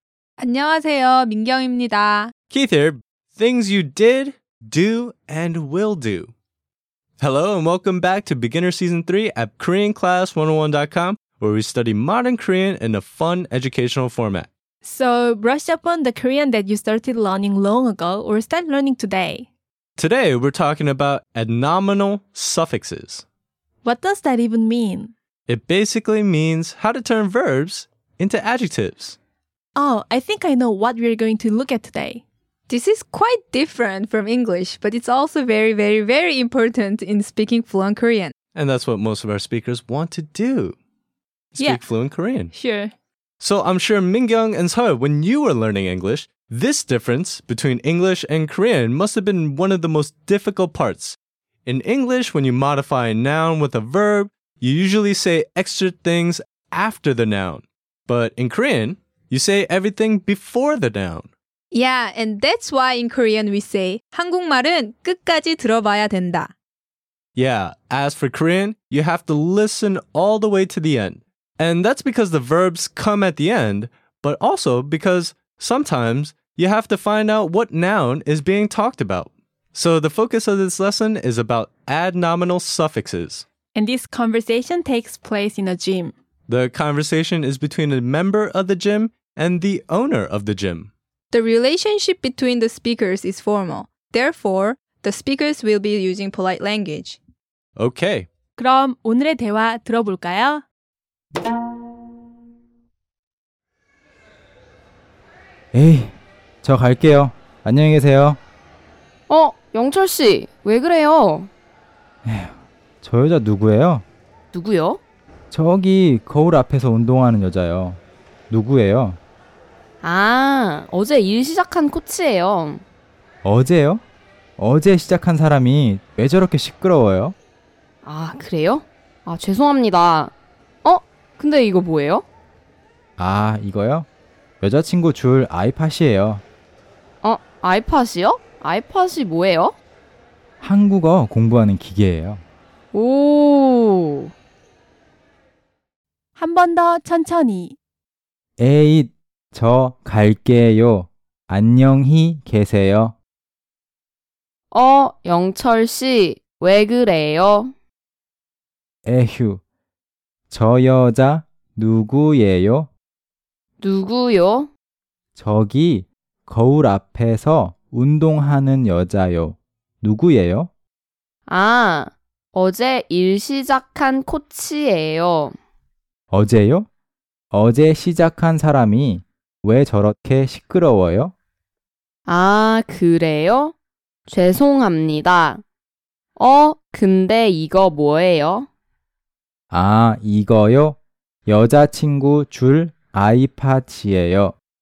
안녕하세요. 민경입니다. Keith here. Things you did, do, and will do. Hello, and welcome back to Beginner Season 3 at KoreanClass101.com, where we study modern Korean in a fun educational format. So, brush up on the Korean that you started learning long ago or start learning today. Today, we're talking about adnominal suffixes. What does that even mean? It basically means how to turn verbs into adjectives. Oh, I think I know what we're going to look at today. This is quite different from English, but it's also very, very, very important in speaking fluent Korean. And that's what most of our speakers want to do speak Yeah. fluent Korean. Sure. So I'm sure Mingyung and Seo, when you were learning English, this difference between English and Korean must have been one of the most difficult parts. In English, when you modify a noun with a verb, you usually say extra things after the noun. But in Korean, you say everything before the noun. Yeah, and that's why in Korean we say 한국말은 끝까지 들어봐야 된다. Yeah, as for Korean, you have to listen all the way to the end. And that's because the verbs come at the end, but also because sometimes you have to find out what noun is being talked about. So the focus of this lesson is about adnominal suffixes. And this conversation takes place in a gym. The conversation is between a member of the gym and the owner of the gym. The relationship between the speakers is formal. Therefore, the speakers will be using polite language. Okay, 그럼 오늘의 대화 들어볼까요? 에이, 저 갈게요. 안녕히 계세요. 어, 영철 씨, 왜 그래요? 저 여자 누구예요? 누구요? 저기 거울 앞에서 운동하는 여자요. 누구예요? 아, 어제 일 시작한 코치예요. 어제요? 어제 시작한 사람이 왜 저렇게 시끄러워요? 아, 그래요? 아, 죄송합니다. 어, 근데 이거 뭐예요? 아, 이거요? 여자친구 줄 아이팟이에요. 어, 아이팟이요? 아이팟이 뭐예요? 한국어 공부하는 기계예요. 오, 한 번 더 천천히. 에이, 저 갈게요. 안녕히 계세요. 어, 영철 씨, 왜 그래요? 에휴, 저 여자 누구예요? 누구요? 저기 거울 앞에서 운동하는 여자요. 누구예요? 아, 어제 일 시작한 코치예요. 어제요? 어제 시작한 사람이 왜 저렇게 시끄러워요? 아, 그래요? 죄송합니다. 어, 근데 이거 뭐예요? 아, 이거요? 여자친구 줄 아이팟이에요.